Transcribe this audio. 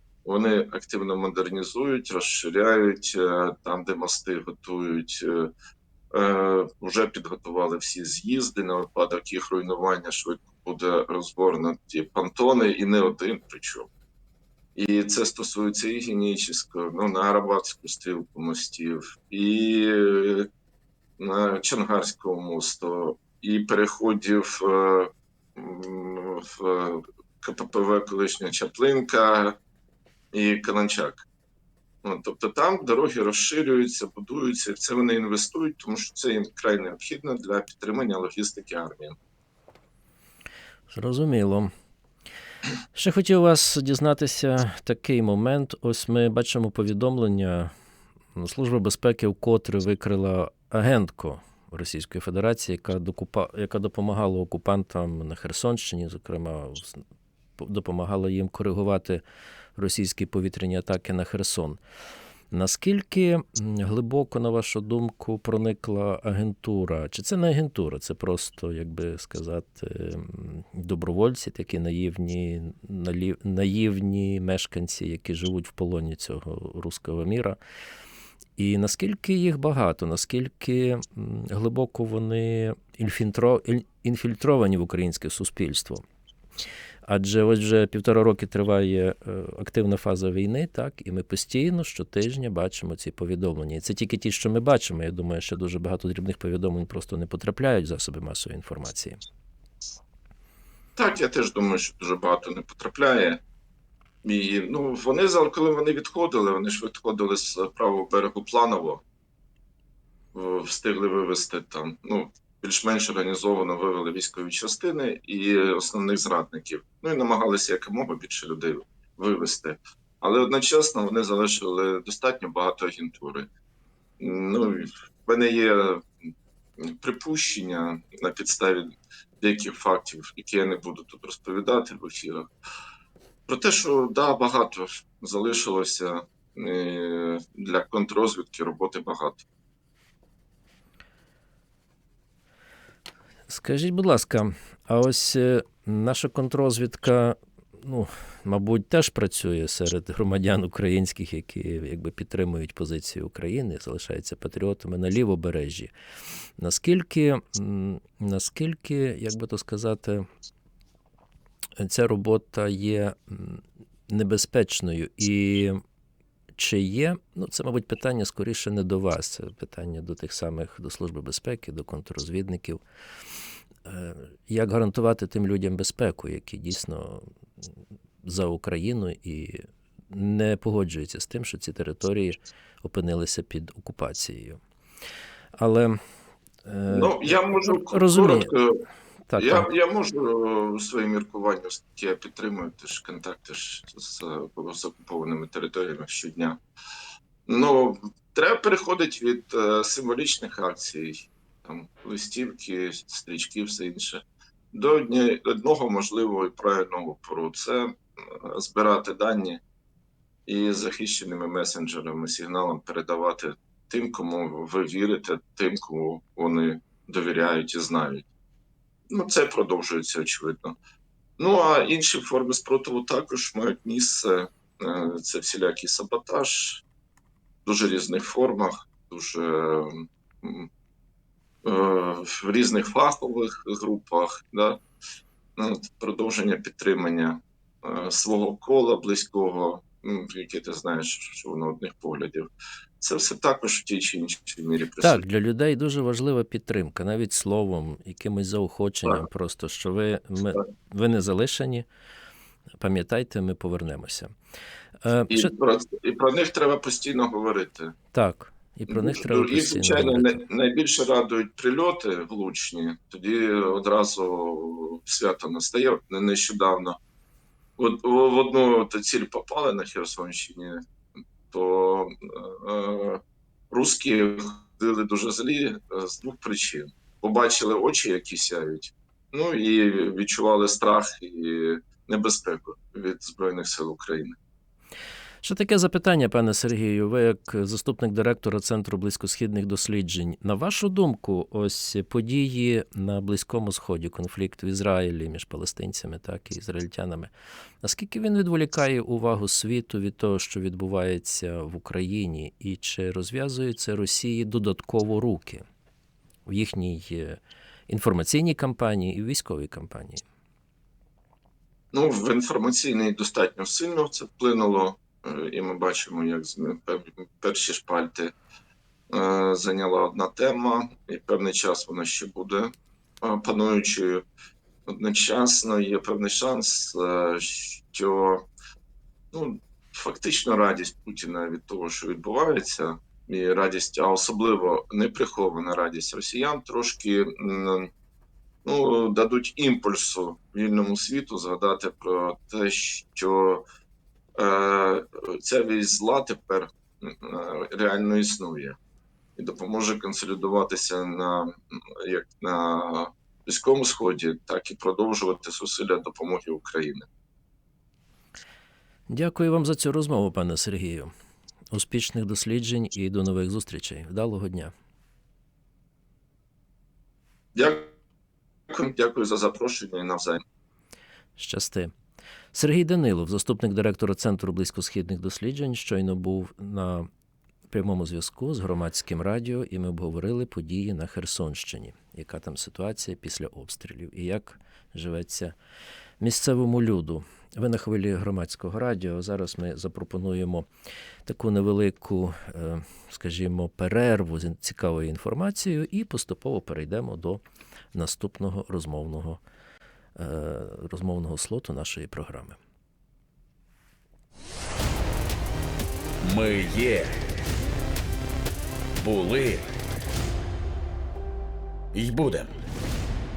Вони активно модернізують, розширяють е, там, де мости готують. е, вже підготували всі з'їзди на випадок їх руйнування. Швидко буде розгорнуті понтони, і не один причому. І це стосується і Генічеського, ну, на Арабатську стрілку мостів, і на Чангарського мосту, і переходів е, в КППВ колишня Чаплинка і Каланчак. Ну, тобто там дороги розширюються, будуються, і це вони інвестують, тому що це їм край необхідно для підтримання логістики армії. Зрозуміло. Ще хотів вас дізнатися такий момент. Ось ми бачимо повідомлення. Служба безпеки вкотре викрила агентку Російської Федерації, яка, докупа... яка допомагала окупантам на Херсонщині, зокрема, допомагала їм коригувати російські повітряні атаки на Херсон. Наскільки глибоко, на вашу думку, проникла агентура? Чи це не агентура, це просто, як би сказати, добровольці, такі наївні, наївні мешканці, які живуть в полоні цього руського міра? І наскільки їх багато, наскільки глибоко вони інфільтро- інфільтровані в українське суспільство? Адже ось вже півтора роки триває е, активна фаза війни, так, і ми постійно щотижня бачимо ці повідомлення. І це тільки ті, що ми бачимо. Я думаю, що дуже багато дрібних повідомлень просто не потрапляють в засоби масової інформації. Так, я теж думаю, що дуже багато не потрапляє. І ну, вони коли вони відходили, вони ж відходили з правого берегу планово, встигли вивезти там, ну, більш-менш організовано вивели військові частини і основних зрадників. Ну і намагалися якомога більше людей вивезти. Але одночасно вони залишили достатньо багато агентури. Ну, в мене є припущення на підставі деяких фактів, які я не буду тут розповідати в ефірах. Про те, що да, багато залишилося е, для контррозвідки роботи багато. Скажіть, будь ласка, а ось е, наша контррозвідка, ну, мабуть, теж працює серед громадян українських, які якби підтримують позицію України, залишаються патріотами на лівобережжі. Наскільки, наскільки, як би то сказати, ця робота є небезпечною і чи є, ну це, мабуть, питання скоріше не до вас, це питання до тих самих до Служби безпеки, до контррозвідників. Е, Як гарантувати тим людям безпеку, які дійсно за Україну і не погоджуються з тим, що ці території опинилися під окупацією. Але е, Ну, я можу розумію. коротко. Так, я, так. я можу е, своє міркування, оскільки я підтримую теж контакти ж з, з окупованими територіями щодня. Ну, треба переходити від е, символічних акцій, там, листівки, стрічки, все інше, до одні- одного можливого і правильного пору. Це е, збирати дані і захищеними месенджерами, сигналом передавати тим, кому ви вірите, тим, кому вони довіряють і знають. Ну, це продовжується, очевидно. Ну, а інші форми спротиву також мають місце. Е, Це всілякий саботаж в дуже різних формах, дуже е, в різних фахових групах, да? Ну, продовження підтримання е, свого кола близького, яке ти знаєш, що воно одних поглядів. Це все також в тій чи іншій мірі присутнє. Так, для людей дуже важлива підтримка, навіть словом, якимось заохоченням, Так. просто що ви, ми, ви не залишені. Пам'ятайте, ми повернемося. Е, І, ще- про, і про них треба постійно говорити. так, і про них треба постійно звичайно, говорити. найбільше радують прильоти влучні. Тоді одразу свято настає нещодавно. От в одну ціль попали на Херсонщині, то е, русські ходили дуже злі е, з двох причин. Побачили очі, які сяють, ну і відчували страх і небезпеку від Збройних сил України. Ще таке запитання, пане Сергію. Ви, як заступник директора Центру близькосхідних досліджень, на вашу думку, ось події на Близькому Сході, конфлікт в Ізраїлі між палестинцями, так і ізраїльтянами, наскільки він відволікає увагу світу від того, що відбувається в Україні, і чи розв'язується Росії додатково руки в їхній е, інформаційній кампанії і військовій кампанії? Ну, в інформаційний достатньо сильно це вплинуло, і ми бачимо, як перші шпальти е, зайняла одна тема, і певний час вона ще буде е, пануючою. Одночасно є певний шанс, е, що ну, фактично радість Путіна від того, що відбувається, і радість, а особливо неприхована радість росіян, трошки ну, дадуть імпульсу вільному світу згадати про те, що е, ця вісь зла тепер е, реально існує і допоможе консолідуватися на як на близькому сході, так і продовжувати зусилля допомоги Україні. Дякую вам за цю розмову, пане Сергію. Успішних досліджень і до нових зустрічей. Вдалого дня. Дякую, дякую за запрошення і навзаєм. Щасти. Сергій Данилов, заступник директора Центру близькосхідних досліджень, щойно був на прямому зв'язку з громадським радіо, і ми обговорили події на Херсонщині, яка там ситуація після обстрілів і як живеться місцевому люду. Ви на хвилі громадського радіо. Зараз ми запропонуємо таку невелику, е, скажімо, перерву з цікавою інформацією і поступово перейдемо до наступного розмовного розмовного слоту нашої програми. Ми є. Були. й будем.